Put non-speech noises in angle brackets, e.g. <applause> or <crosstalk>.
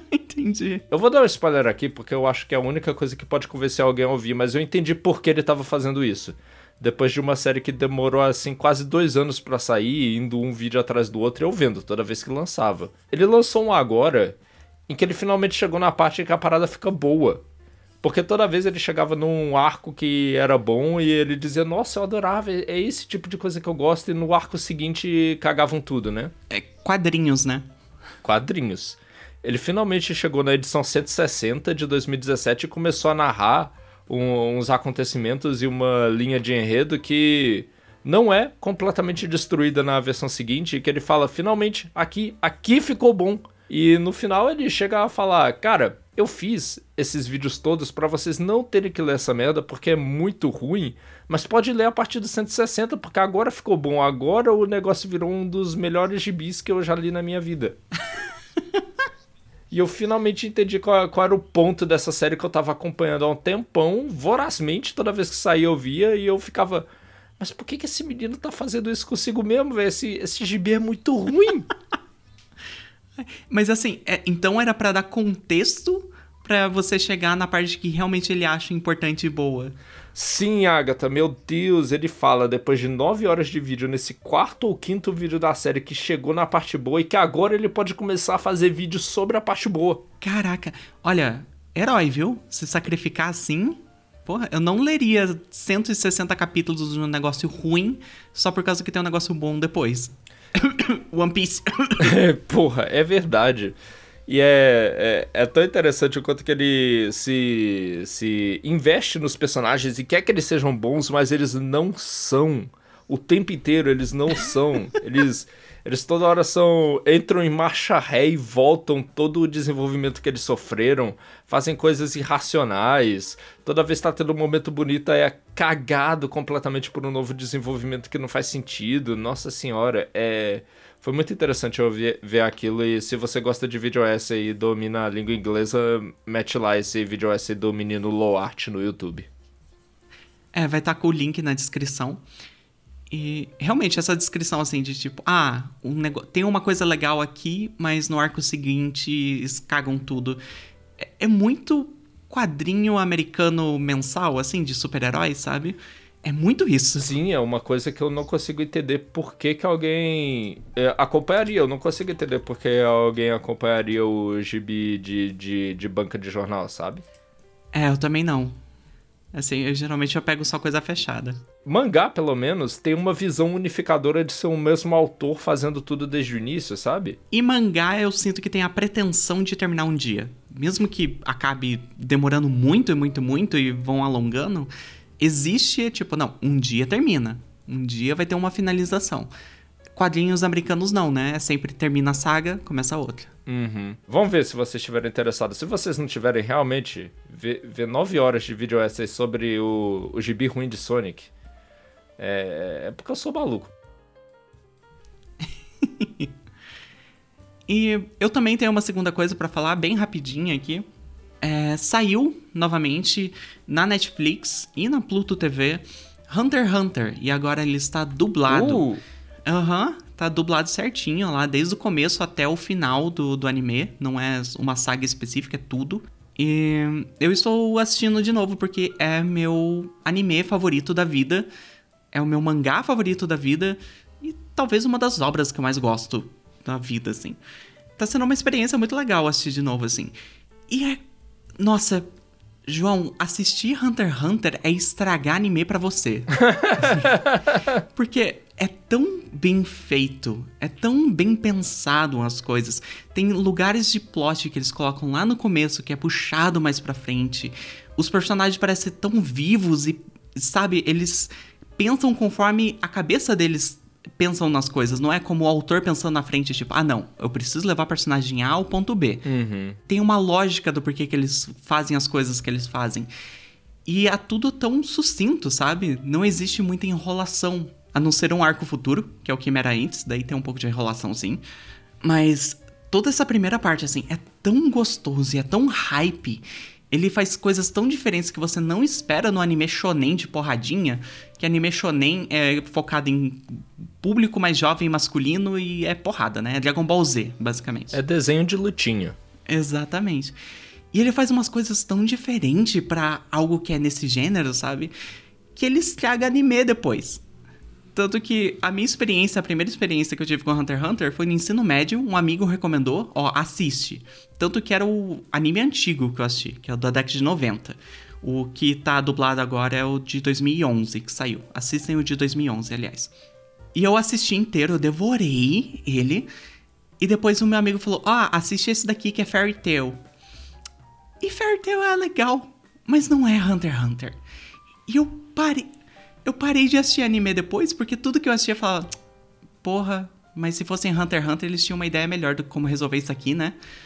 entendi. Eu vou dar um spoiler aqui porque eu acho que é a única coisa que pode convencer alguém a ouvir, mas eu entendi por que ele estava fazendo isso. Depois de uma série que demorou assim quase dois anos para sair, indo um vídeo atrás do outro, eu vendo toda vez que lançava. Ele lançou um agora em que ele finalmente chegou na parte em que a parada fica boa. Porque toda vez ele chegava num arco que era bom e ele dizia, nossa, eu adorava, é esse tipo de coisa que eu gosto, e no arco seguinte cagavam tudo, né? É quadrinhos, né? Quadrinhos. Ele finalmente chegou na edição 160 de 2017 e começou a narrar um, uns acontecimentos e uma linha de enredo que não é completamente destruída na versão seguinte, que ele fala, finalmente, aqui, aqui ficou bom. E no final ele chega a falar: Cara, eu fiz esses vídeos todos para vocês não terem que ler essa merda porque é muito ruim, mas pode ler a partir do 160 porque agora ficou bom. Agora o negócio virou um dos melhores gibis que eu já li na minha vida. e eu finalmente entendi qual, qual, era o ponto dessa série que eu tava acompanhando há um tempão, vorazmente, toda vez que saía eu via e eu ficava. Mas por que, que esse menino tá fazendo isso consigo mesmo, velho? Esse, esse gibi é muito ruim. <laughs> Mas assim, é, então era para dar contexto para você chegar na parte que realmente ele acha importante e boa. Sim, Agatha, meu Deus, ele fala depois de nove horas de vídeo, nesse quarto ou quinto vídeo da série que chegou na parte boa e que agora ele pode começar a fazer vídeos sobre a parte boa. Caraca, olha, herói, viu? Se sacrificar assim, Porra, eu não leria 160 capítulos de um negócio ruim só por causa que tem um negócio bom depois. <coughs> One Piece. <coughs> Porra, é verdade. E é, é, é, tão interessante o quanto que ele se, se investe nos personagens e quer que eles sejam bons, mas eles não são o tempo inteiro, eles não são. Eles, eles toda hora são. entram em marcha ré e voltam todo o desenvolvimento que eles sofreram, fazem coisas irracionais. Toda vez que tá tendo um momento bonito é cagado completamente por um novo desenvolvimento que não faz sentido. Nossa senhora, é. Foi muito interessante eu ver, ver aquilo e se você gosta de vídeo essa e domina a língua inglesa, mete lá esse vídeo essa do menino Low Art no YouTube. É, vai estar tá com o link na descrição. E realmente essa descrição assim de tipo, ah, um negócio, tem uma coisa legal aqui, mas no arco seguinte cagam tudo. É, é muito quadrinho americano mensal, assim, de super-heróis, sabe? É muito isso. Sim, é uma coisa que eu não consigo entender por que, que alguém é, acompanharia. Eu não consigo entender por que alguém acompanharia o gibi de, de, de banca de jornal, sabe? É, eu também não. Assim, eu geralmente eu pego só coisa fechada. Mangá, pelo menos, tem uma visão unificadora de ser o mesmo autor fazendo tudo desde o início, sabe? E mangá eu sinto que tem a pretensão de terminar um dia. Mesmo que acabe demorando muito e muito, muito e vão alongando, existe, tipo, não, um dia termina. Um dia vai ter uma finalização. Quadrinhos americanos não, né? Sempre termina a saga, começa outra. Uhum. Vamos ver se vocês estiverem interessados. Se vocês não tiverem realmente, ver, 9 horas de vídeo essas sobre o, o gibi ruim de Sonic. É, é porque eu sou maluco. <laughs> e eu também tenho uma segunda coisa para falar, bem rapidinha aqui é, saiu novamente na Netflix e na Pluto TV Hunter x Hunter. E agora ele está dublado. Uh. Aham, uh! uhum, tá dublado certinho lá, desde o começo até o final do, do anime. Não é uma saga específica, é tudo. E eu estou assistindo de novo porque é meu anime favorito da vida. É o meu mangá favorito da vida. E talvez uma das obras que eu mais gosto da vida, assim. Tá sendo uma experiência muito legal assistir de novo, assim. E é nossa, João, assistir Hunter x Hunter é estragar anime para você. <laughs> Porque é tão bem feito, é tão bem pensado as coisas. Tem lugares de plot que eles colocam lá no começo que é puxado mais pra frente. Os personagens parecem tão vivos e, sabe, eles pensam conforme a cabeça deles pensam nas coisas. Não é como o autor pensando na frente, tipo, ah, não, eu preciso levar personagem A ao ponto B. Uhum. Tem uma lógica do porquê que eles fazem as coisas que eles fazem. E é tudo tão sucinto, sabe? Não existe muita enrolação. A não ser um arco futuro, que é o que era antes, daí tem um pouco de enrolação sim. Mas toda essa primeira parte, assim, é tão gostoso e é tão hype ele faz coisas tão diferentes que você não espera no anime shonen de porradinha, que anime shonen é focado em público mais jovem masculino e é porrada, né? É Dragon Ball Z, basicamente. É desenho de lutinha. Exatamente. E ele faz umas coisas tão diferentes para algo que é nesse gênero, sabe? Que ele estraga anime depois. Tanto que a minha experiência, a primeira experiência que eu tive com Hunter x Hunter foi no ensino médio, um amigo recomendou, ó, assiste. Tanto que era o anime antigo que eu assisti, que é o da década de 90. O que tá dublado agora é o de 2011 que saiu. Assistem o de 2011, aliás. E eu assisti inteiro, eu devorei ele. E depois o meu amigo falou: Ah, assiste esse daqui que é Fairy Tail. E Fairy Tail é legal, mas não é Hunter x Hunter. E eu parei eu parei de assistir anime depois, porque tudo que eu assistia falava, porra, mas se fossem Hunter x Hunter, eles tinham uma ideia melhor de como resolver isso aqui, né?